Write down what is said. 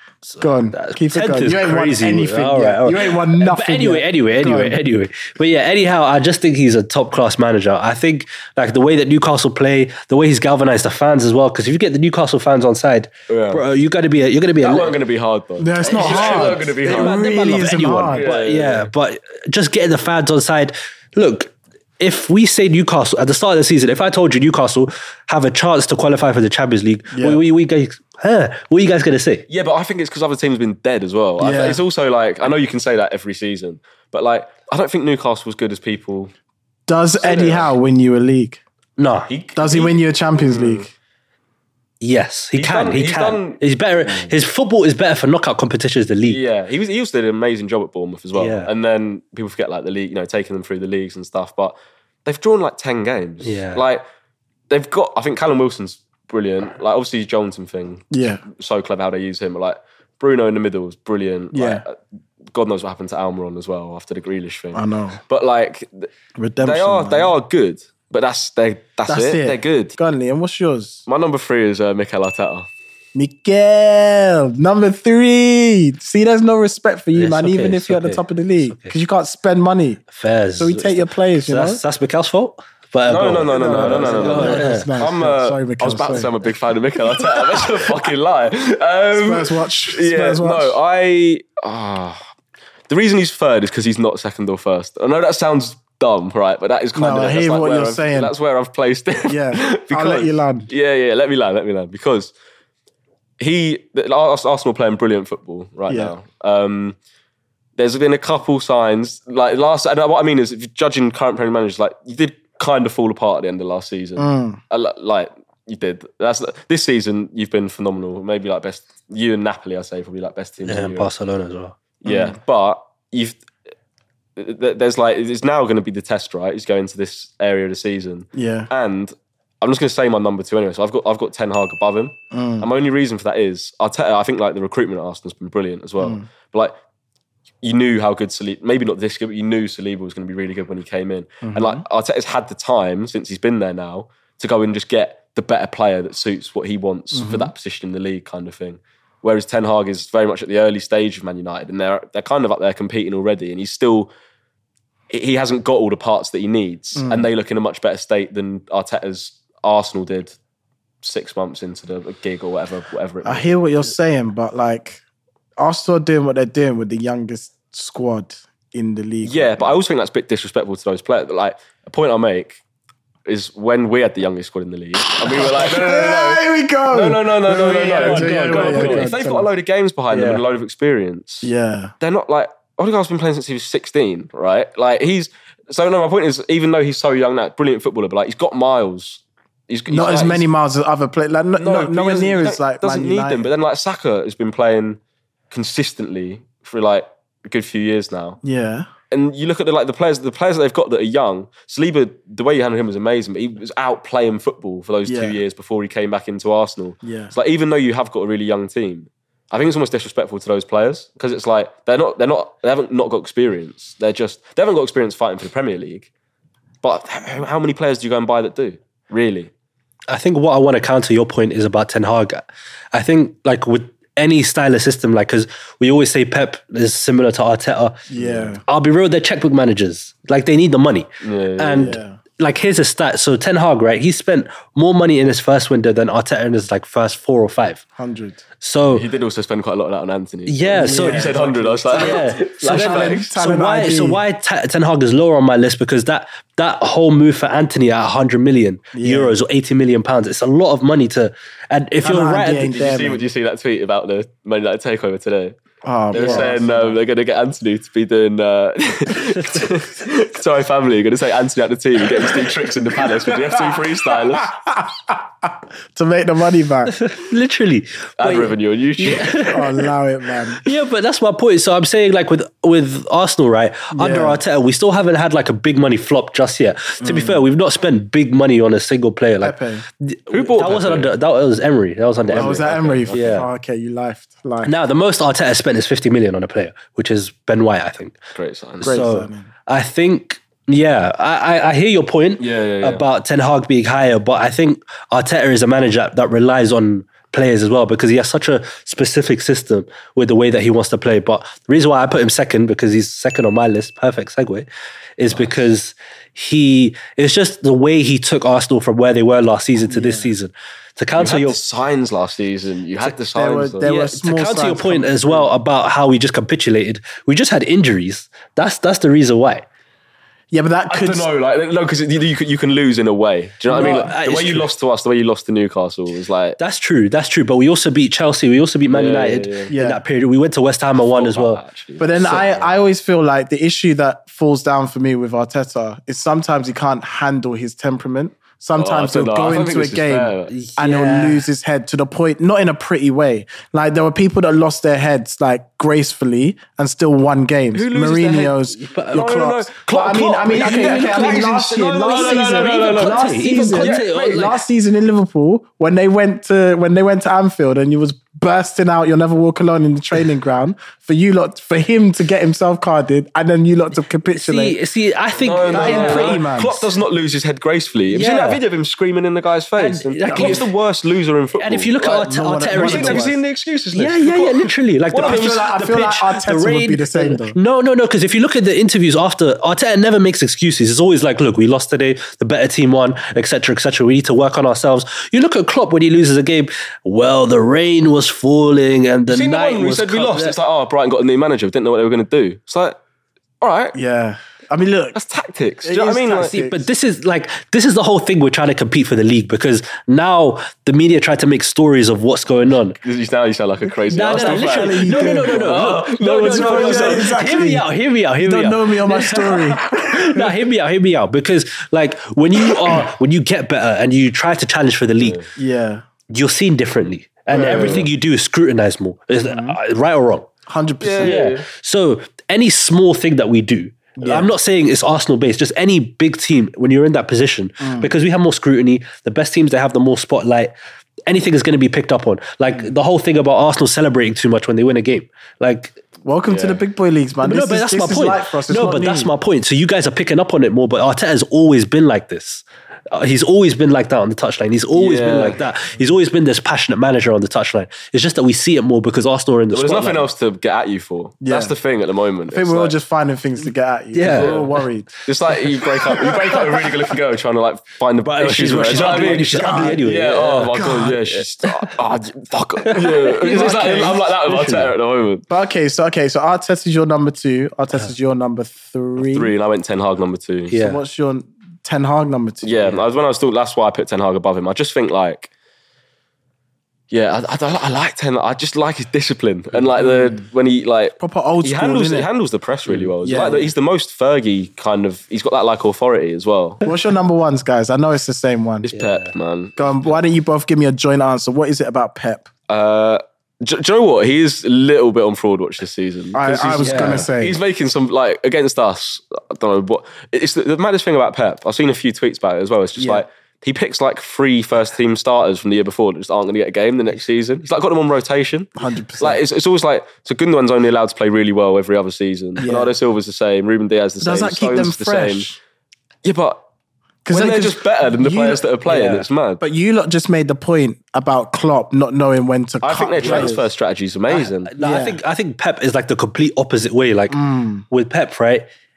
Go on, keep it Tenth going. is You ain't crazy. won anything. All yet. right, all right. You ain't won nothing. But anyway, yet. anyway, anyway, anyway. But yeah, anyhow, I just think he's a top class manager. I think like the way that Newcastle play, the way he's galvanized the fans as well. Because if you get the Newcastle fans on side, Yeah. bro, you got to be a, you're going to be a That weren't going to be hard though. No, it's not It's hard. not gonna be It hard. They might- they might really love isn't anyone, hard. But yeah, but just getting the fans on side. Look, if we say Newcastle at the start of the season, if I told you Newcastle have a chance to qualify for the Champions League, Yeah. we, we, we guys, huh, what are you guys going to say? Yeah, but I think it's because other teams have been dead as well. I- Yeah. it's also like I know you can say that every season, but like I don't think Newcastle was good as people. Does Eddie Howe win you a league? No. Does he win you a Champions League? Mm. yes, he can. done- he he's can. done- he's better. His football is better for knockout competitions than league. Yeah, he was. He also did an amazing job at Bournemouth as well. Yeah. And then people forget like the league, you know, taking them through the leagues and stuff. But they've drawn like ten games. Yeah. like they've got. I think Callum Wilson's brilliant. Like obviously his Johnson thing, Yeah. so clever how they use him. But like Bruno in the middle was brilliant. Yeah. Like, uh, God knows what happened to Almiron as well after the Grealish thing. I know. But like th- Redemption. they are, man. they are good. But that's they. That's, That's it. it. They're good. Go on, Liam. What's yours? My number three is uh, Mikel Arteta. Miguel, number three. See, there's no respect for you, It's man, okay, even if it's you're at the okay, top of the league, it's okay. because you can't spend money. Fairs. So we take your players, you So know? that's, that's Mikel's fault. Oh, But, No, uh, no, no, no, no, no, no, no, go no. ahead. That's nice. I'm, uh, sorry, I Miguel. was about to say I'm sorry. a big fan of Mikel Arteta. That's a fucking lie. Um, Spurs watch. Yeah, Spurs watch. no, I. ah, the reason he's third is because he's not second or first. I know that sounds dumb, right? But that is kind No, of I that's hear like what where you're I've- saying. That's where I've placed it. Yeah, I'll let you land. Yeah, yeah, let me land, let me land because he the- Ars- Arsenal playing brilliant football right Yeah. now. Um, there's been a couple signs like last. And what I mean Mm. is, if you're judging current Premier managers, like you did kind of fall apart at the end of last season. A lo- Like you did. That's this season. You've been phenomenal. Maybe like best. You and Napoli, I say, probably like best team. Yeah, in and Europe. Barcelona as well. Yeah, but you've th- there's like it's now going to be the test, right? It's going to this area of the season, Yeah. and I'm just going to say my number two anyway. So I've got I've got Ten Hag above him, and my only reason for that is Arteta. I think like the recruitment at Arsenal's been brilliant as well, but like. You knew how good Saliba, maybe not this good, but you knew Saliba was going to be really good when he came in. And like Arteta's had the time since he's been there now to go and just get the better player that suits what he wants for that position in the league, kind of thing. Whereas Ten Hag is very much at the early stage of Man United, and they're they're kind of up there competing already, and he's still he hasn't got all the parts that he needs, and they look in a much better state than Arteta's Arsenal did six months into the gig or whatever, whatever it I was. hear what you're saying, but like Arsenal are doing what they're doing with the youngest squad in the league. Yeah, but I also think that's a bit disrespectful to those players. Like a point I make is when we had the youngest squad in the league, and we were like, no, no, no, no. Ah, here we go. No, no, no, no, no, no, Yeah, yeah, yeah, no. Go on, go on, yeah, go on. yeah, If they've yeah. got a load of games behind them Yeah. and a load of experience, Yeah. they're not like Odegaard's been playing since he was 16, right? Like he's so no, my point is even though he's so young now, brilliant footballer, but like he's got miles. He's, he's Not like, as many he's- miles as other players. Like, no, no, but he nowhere doesn't- near he as don't- like doesn't Man need United. them. But then like Saka has been playing consistently for like a good few years now. yeah. And you look at the like the players, the players that they've got that are young. Saliba, the way you handled him was amazing, but he was out playing football for those Yeah. two years before he came back into Arsenal. Yeah. It's like even though you have got a really young team, I think it's almost disrespectful to those players because it's like they're not they're not they haven't not got experience. They're just they haven't got experience fighting for the Premier League. But how how many players do you go and buy that do really? I think what I want to counter your point is about Ten Hag. I think like with any style of system, like because we always say Pep is similar to Arteta. Yeah. I'll be real, they're checkbook managers. Like they need the money. yeah, and yeah. like here's a stat. So Ten Hag, right? He spent more money in his first window than Arteta in his like first four or five. Hundred. So He did also spend quite a lot of that on Anthony. yeah, so you said hundred. I was like, yeah. So, Flashbacks. then, talent- so talent why ID. so why Ta- Ten Hag is lower on my list because that that whole move for Anthony at 100 million euros or 80 million pounds it's a lot of money to and if you're Talent right ID at the, ain't Did you there, see? man. Did you see that tweet about the Man United takeover today? Oh, They were bro. saying um, they're going to get Anthony to be doing. Uh, Sorry, family. You're going to say Anthony out the team and get him to do tricks in the palace with the F2 freestylers. to make the money back. literally Ad But- revenue on YouTube. oh, allow it, man. yeah but that's my point so I'm saying like with with Arsenal right under Yeah. Arteta we still haven't had like a big money flop just yet to be fair we've not spent big money on a single player like Mm. Pepe. who bought that wasn't Pepe? under that was Emery that was under Oh, Emery was that Emery? Yeah. Oh, okay, you lifed. Life. now the most Arteta spent is 50 million on a player which is Ben White I think Great sign. So signing. I think, yeah, I, I, I hear your point Yeah, yeah, yeah. about Ten Hag being higher, but I think Arteta is a manager that relies on players as well because he has such a specific system with the way that he wants to play. But the reason why I put him second, because he's second on my list, perfect segue, is because he, it's just the way he took Arsenal from where they were last season to this season. To You counter had your the signs last season. You had the There were, signs. though. there were yeah, to small counter your signs point coming as well about how we just capitulated, we just had injuries. That's that's the reason why. Yeah, but that I could. don't know, like no, because you, you can you can lose in a way. Do you know what I No, mean? Like, the it's way you true. lost to us, the way you lost to Newcastle was like That's true. That's true. But we also beat Chelsea. We also beat Man Yeah, yeah, United yeah. Yeah. in that period. We went to West Ham and won as well. Actually. But then I, I always feel like the issue that falls down for me with Arteta is sometimes he can't handle his temperament. Sometimes Oh, I he'll don't know. go I don't into think a this is fair. game and Yeah. he'll lose his head to the point, not in a pretty way. Like there were people that lost their heads like gracefully and still won games. Who loses their head? Mourinho's, But- your No, no, no. Klopp's. Klopp- But I mean, I mean, Klopp, okay, okay, even I mean, Klopp last isn't- year, no, no, last no, no, season, no, no, no, no. last Conte, even season, Conte, yeah, like- mate, last season in Liverpool when they went to when they went to Anfield and you was bursting out, "You'll never walk alone" in the training ground for you lot for him to get himself carded and then you lot to capitulate. See, see, I think No, no, That no, ain't no. pretty, man. Klopp does not lose his head gracefully. Have you seen Yeah. that video of him screaming in the guy's face? And, And, like, Klopp's if- the worst loser in football. and if you look at Like, Arte- no one- Arteta, no have you seen- have you worse. seen the excuses? List? yeah, yeah, yeah, literally. Like Well, the I pitch, feel like- I the feel like pitch, Arteta the would rain, be the same, though. No, no, no. Because if you look at the interviews after, Arteta never makes excuses. It's always like, look, we lost today. The better team won, etc., cetera, etc. We need to work on ourselves. You look at Klopp when he loses a game. Well, the rain was falling and the Seen the night one who was. said we co- lost. It's like, oh, Brighton got a new manager. We didn't know what they were going to do. It's like, all right, Yeah, I mean, look, That's tactics. Do you know is what I mean? Like, tactics. But this is like this is the whole thing we're trying to compete for the league because now the media try to make stories of what's going on. you sound, you sound like a crazy No, no, no, Arsenal fan. literally, no, no, no, no, no, no, Oh, no, no no, one's no, no, following no. that, exactly. Hear me out. Hear me out. Hear me don't out. know me on my story. no, hear me out, hear me out. Because like when you are when you get better and you try to challenge for the league, yeah, you're seen differently. And everything you do is scrutinized more. Is Mm-hmm. uh, right or wrong. hundred percent. Yeah. So any small thing that we do, I'm not saying it's Arsenal based, just any big team, when you're in that position, Mm. because we have more scrutiny, the best teams that have the more spotlight, anything is going to be picked up on. Like Mm. the whole thing about Arsenal celebrating too much when they win a game. Like Welcome to the big boy leagues, man. no, this but is, that's this my is point. life for us. It's no, not but that's new. my point. So you guys are picking up on it more, but Arteta's always been like this. Uh, he's always been like that on the touchline. He's always been Yeah. like that. He's always been this passionate manager on the touchline. It's just that we see it more because Arsenal are in the There's spotlight. nothing else to get at you for. That's the thing at the moment. I think we're all just finding things to get at you. Yeah. Yeah, we're all worried. It's like you break up, you break up with a really good-looking girl trying to like find the But she's, issues with her. she's Do you know what ugly, I mean? she's ugly anyway. Yeah, oh my god, yeah, she's oh, oh, fuck. her. Yeah. It's like, I'm like that with Arteta at the moment. But okay, so okay, so Arteta's your number two. Arteta's your number three. Three, and I went Ten Hag number two. Yeah. So what's your Ten Hag number two? yeah. I was when I was still. That's why I put Ten Hag above him. I just think like, yeah, I, I, I like Ten. I just like his discipline and like the when he like Proper old he school. handles Mm. innit? he handles the press really well. Yeah. Yeah. he's the most Fergie kind of. He's got that like authority as well. What's your number ones, guys? I know it's the same one. It's Pep, man. Go on, why don't you both give me a joint answer? What is it about Pep? Uh, do, do you know what? He is a little bit on fraud watch this season. I, 'Cause I he's- was yeah. gonna say. He's making some like against us. I don't know what. It's the, the maddest thing about Pep. I've seen a few tweets about it as well. It's just Yeah. like he picks like three first team starters from the year before that just aren't going to get a game the next season. He's like got them on rotation. 100%. Like it's, it's always like so. Gundogan's only allowed to play really well every other season. Bernardo Silva's the same. Ruben Diaz the Does same. that keep Stones them the same. fresh? Yeah, but Because when they're just better than the players that are playing, yeah. it's mad. But you lot just made the point about Klopp not knowing when to. I cut think their players. transfer strategy is amazing. No, I Yeah. think I think Pep is like the complete opposite way. Like with Pep, right?